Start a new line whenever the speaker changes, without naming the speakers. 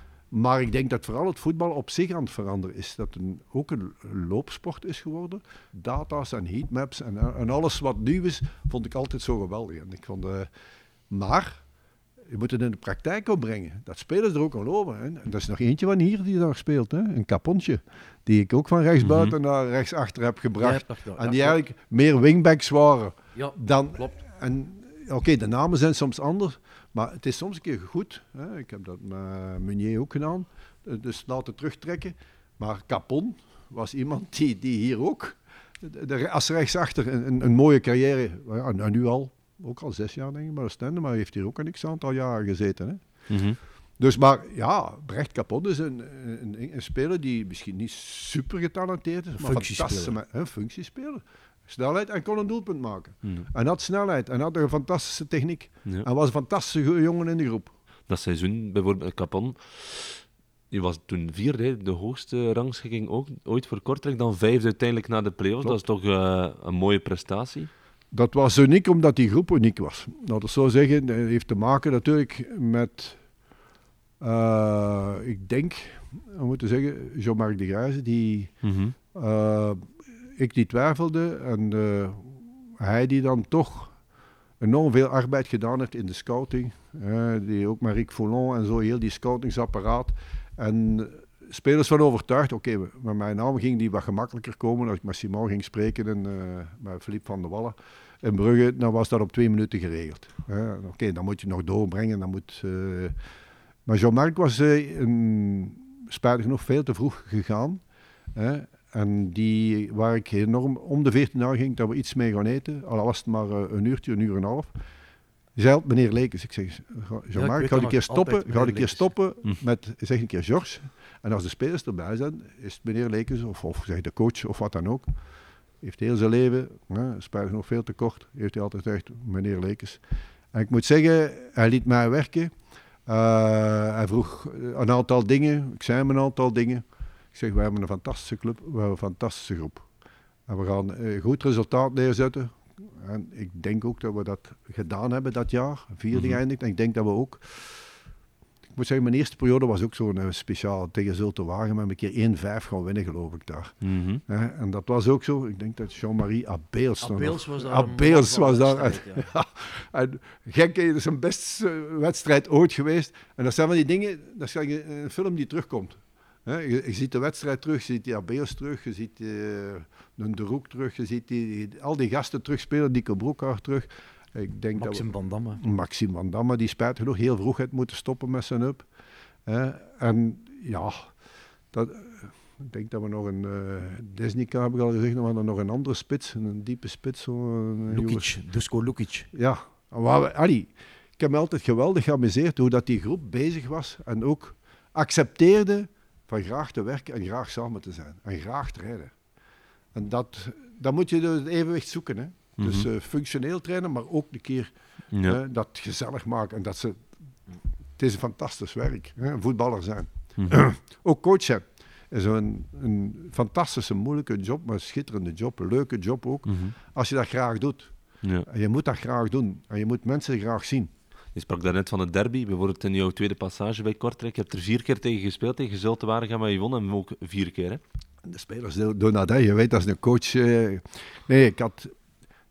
Maar ik denk dat vooral het voetbal op zich aan het veranderen is. Dat het ook een loopsport is geworden. Data's en heatmaps en, en alles wat nieuw is, vond ik altijd zo geweldig. En ik vond, eh, maar je moet het in de praktijk opbrengen. Dat spelers er ook al over. Hè. En dat is nog eentje van hier die daar speelt. Hè. Een capontje. Die ik ook van rechtsbuiten naar rechtsachter heb gebracht.
Ja,
en die
klopt.
eigenlijk meer wingbacks waren
Ja,
dan.
klopt.
En oké, de namen zijn soms anders, maar het is soms een keer goed. Hè. Ik heb dat met Meunier ook gedaan. Eh, Dus laten terugtrekken. Maar Capon, was iemand die, die hier ook, de, de- als rechtsachter, een, een, een mooie carrière, nou, nu al, ook al zes jaar denk ik, maar Stende, maar heeft hier ook een x-aantal jaren gezeten. Hè.
Mhm.
Dus, maar ja, Brecht Capon is een, een, een speler die misschien niet super getalenteerd is, maar fantastische een functiespeler. Snelheid en kon een doelpunt maken.
Mhm.
En had snelheid en had een fantastische techniek.
Ja.
En was een fantastische jongen in de groep.
Dat seizoen, bijvoorbeeld Capon, die was toen vierde, hè, de hoogste rangschikking ook, ooit voor Kortrijk, dan vijfde uiteindelijk na de play-offs. Dat is toch eh, een mooie prestatie.
Dat was uniek omdat die groep uniek was. Dat is zo zeggen, dat heeft te maken natuurlijk met, eh, ik denk, we moeten zeggen, Jean-Marc de Grijze, die
Mhm.
eh, ik die twijfelde en eh, hij die dan toch enorm veel arbeid gedaan heeft in de scouting. die ook met Rick Foulon en zo, heel die scoutingsapparaat. En spelers van overtuigd, oké, met mijn naam ging die wat gemakkelijker komen. Als ik met Simon ging spreken en eh, met Philippe van der Wallen in Brugge, dan was dat op twee minuten geregeld. Oké, dan moet je nog doorbrengen. Dan moet, eh, maar Jean-Marc was eh, een, spijtig genoeg veel te vroeg gegaan. Hè. En die, waar ik enorm om de 14 jaar ging, dat we iets mee gaan eten. Al was het maar een uurtje, een uur en een half. Zei meneer Lekes, ik zeg, Jean-Marc,
weet
ga een keer stoppen, ga een keer stoppen
Hm.
met, zeg een keer George. En als de spelers erbij zijn, is het meneer Lekes, of, of zeg de coach, of wat dan ook. Heeft heel zijn leven, hè, nog veel te kort, heeft hij altijd gezegd, meneer Lekes. En ik moet zeggen, hij liet mij werken. Eh, hij vroeg een aantal dingen, ik zei hem een aantal dingen. Ik zeg, we hebben een fantastische club, we hebben een fantastische groep. En we gaan een goed resultaat neerzetten. En ik denk ook dat we dat gedaan hebben dat jaar, vierde
Mhm.
geëindigd. En ik denk dat we ook... Ik moet zeggen, mijn eerste periode was ook zo'n eh, speciaal tegen Zulte Wagen. met een keer 1-5 gaan winnen, geloof ik, daar.
Mhm.
Hè, en dat was ook zo. Ik denk dat Jean-Marie Abeels...
Abeels was daar.
Abeels was daar.
wedstrijd, ja.
En Genk is zijn beste wedstrijd ooit geweest. En dat zijn van die dingen, dat is een film die terugkomt. Hè, je, je ziet de wedstrijd terug, je ziet die Abeels terug, je ziet eh, een De Roek terug, je ziet die, al die gasten terugspelen, Dico Broekhaar terug. Ik denk
Maxim
dat
van Damme.
we, Maxime Van Damme, die spijt genoeg heel vroeg heeft moeten stoppen met zijn up. En ja, dat, ik denk dat we nog een uh, Desnica heb ik al gezegd, maar we hadden nog een andere spits, een diepe spits. Een jonge-
Lukic, Dusko Lukic.
ja, waar we, allee, ik heb me altijd geweldig geamuseerd hoe dat die groep bezig was en ook accepteerde van graag te werken en graag samen te zijn en graag trainen. En dat, dan moet je dus het evenwicht zoeken. Hè? Dus
Mhm.
eh, functioneel trainen, maar ook een keer
Ja.
eh, dat gezellig maken. En dat ze, het is een fantastisch werk, hè? een voetballer zijn.
Mhm.
Ook coachen is een, een fantastische, moeilijke job, maar een schitterende job, een leuke job ook.
Mhm.
Als je dat graag doet.
Ja.
En je moet dat graag doen. En je moet mensen graag zien.
Je sprak daarnet van het derby, bijvoorbeeld in jouw tweede passage bij Kortrijk. Je hebt er vier keer tegen gespeeld, tegen Zulte Waregem, maar je won hem ook vier keer. Hè?
De spelers doen doen dat, hè. je weet, dat is een coach. eh. Nee, ik had...